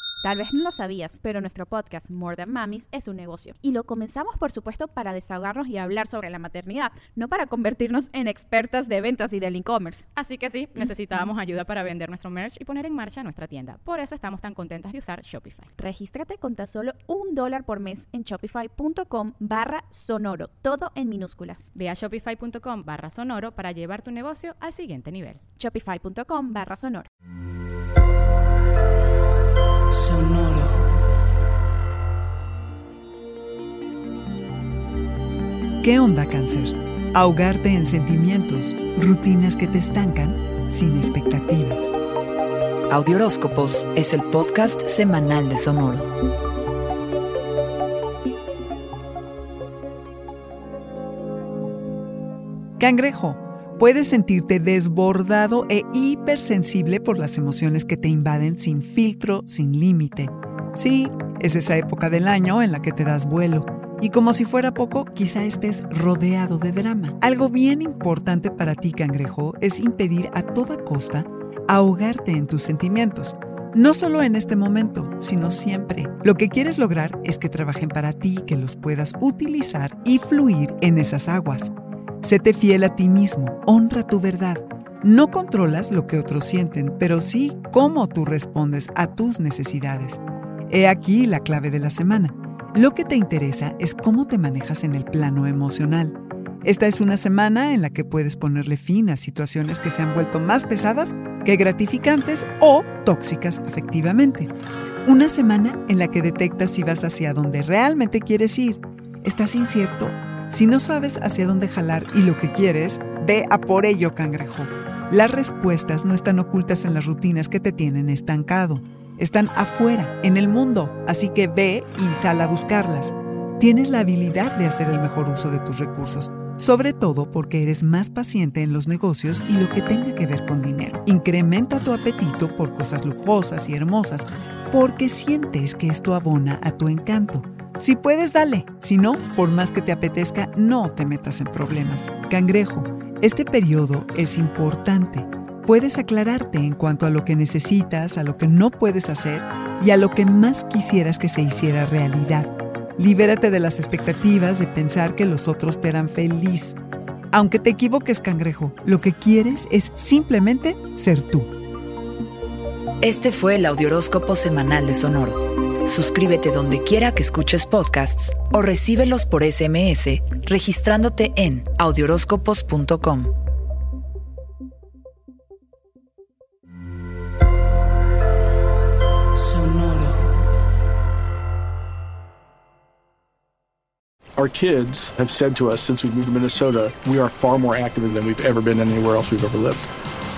Tal vez no lo sabías, pero nuestro podcast More Than Mamis es un negocio. Y lo comenzamos, por supuesto, para desahogarnos y hablar sobre la maternidad, no para convertirnos en expertas de ventas y del e-commerce. Así que sí, necesitábamos ayuda para vender nuestro merch y poner en marcha nuestra tienda. Por eso estamos tan contentas de usar Shopify. Regístrate con tan solo un dólar por mes en shopify.com barra sonoro, todo en minúsculas. Ve a shopify.com barra sonoro para llevar tu negocio al siguiente nivel. Shopify.com barra sonoro. ¿Qué onda cáncer? Ahogarte en sentimientos, rutinas que te estancan, sin expectativas. Audioróscopos es el podcast semanal de Sonoro. Cangrejo, puedes sentirte desbordado e hipersensible por las emociones que te invaden sin filtro, sin límite. Sí, es esa época del año en la que te das vuelo. Y como si fuera poco, quizá estés rodeado de drama. Algo bien importante para ti, cangrejo, es impedir a toda costa ahogarte en tus sentimientos. No solo en este momento, sino siempre. Lo que quieres lograr es que trabajen para ti, que los puedas utilizar y fluir en esas aguas. Séte fiel a ti mismo, honra tu verdad. No controlas lo que otros sienten, pero sí cómo tú respondes a tus necesidades. He aquí la clave de la semana. Lo que te interesa es cómo te manejas en el plano emocional. Esta es una semana en la que puedes ponerle fin a situaciones que se han vuelto más pesadas que gratificantes o tóxicas afectivamente. Una semana en la que detectas si vas hacia donde realmente quieres ir. ¿Estás incierto? Si no sabes hacia dónde jalar y lo que quieres, ve a por ello, cangrejo. Las respuestas no están ocultas en las rutinas que te tienen estancado. Están afuera, en el mundo, así que ve y sal a buscarlas. Tienes la habilidad de hacer el mejor uso de tus recursos, sobre todo porque eres más paciente en los negocios y lo que tenga que ver con dinero. Incrementa tu apetito por cosas lujosas y hermosas, porque sientes que esto abona a tu encanto. Si puedes, dale. Si no, por más que te apetezca, no te metas en problemas. Cangrejo, este periodo es importante. Puedes aclararte en cuanto a lo que necesitas, a lo que no puedes hacer y a lo que más quisieras que se hiciera realidad. Libérate de las expectativas de pensar que los otros te harán feliz. Aunque te equivoques, cangrejo, lo que quieres es simplemente ser tú. Este fue el Audioróscopo semanal de Sonoro. Suscríbete donde quiera que escuches podcasts o recíbelos por SMS registrándote en audioróscopos.com. Our kids have said to us since we moved to Minnesota, we are far more active than we've ever been anywhere else we've ever lived.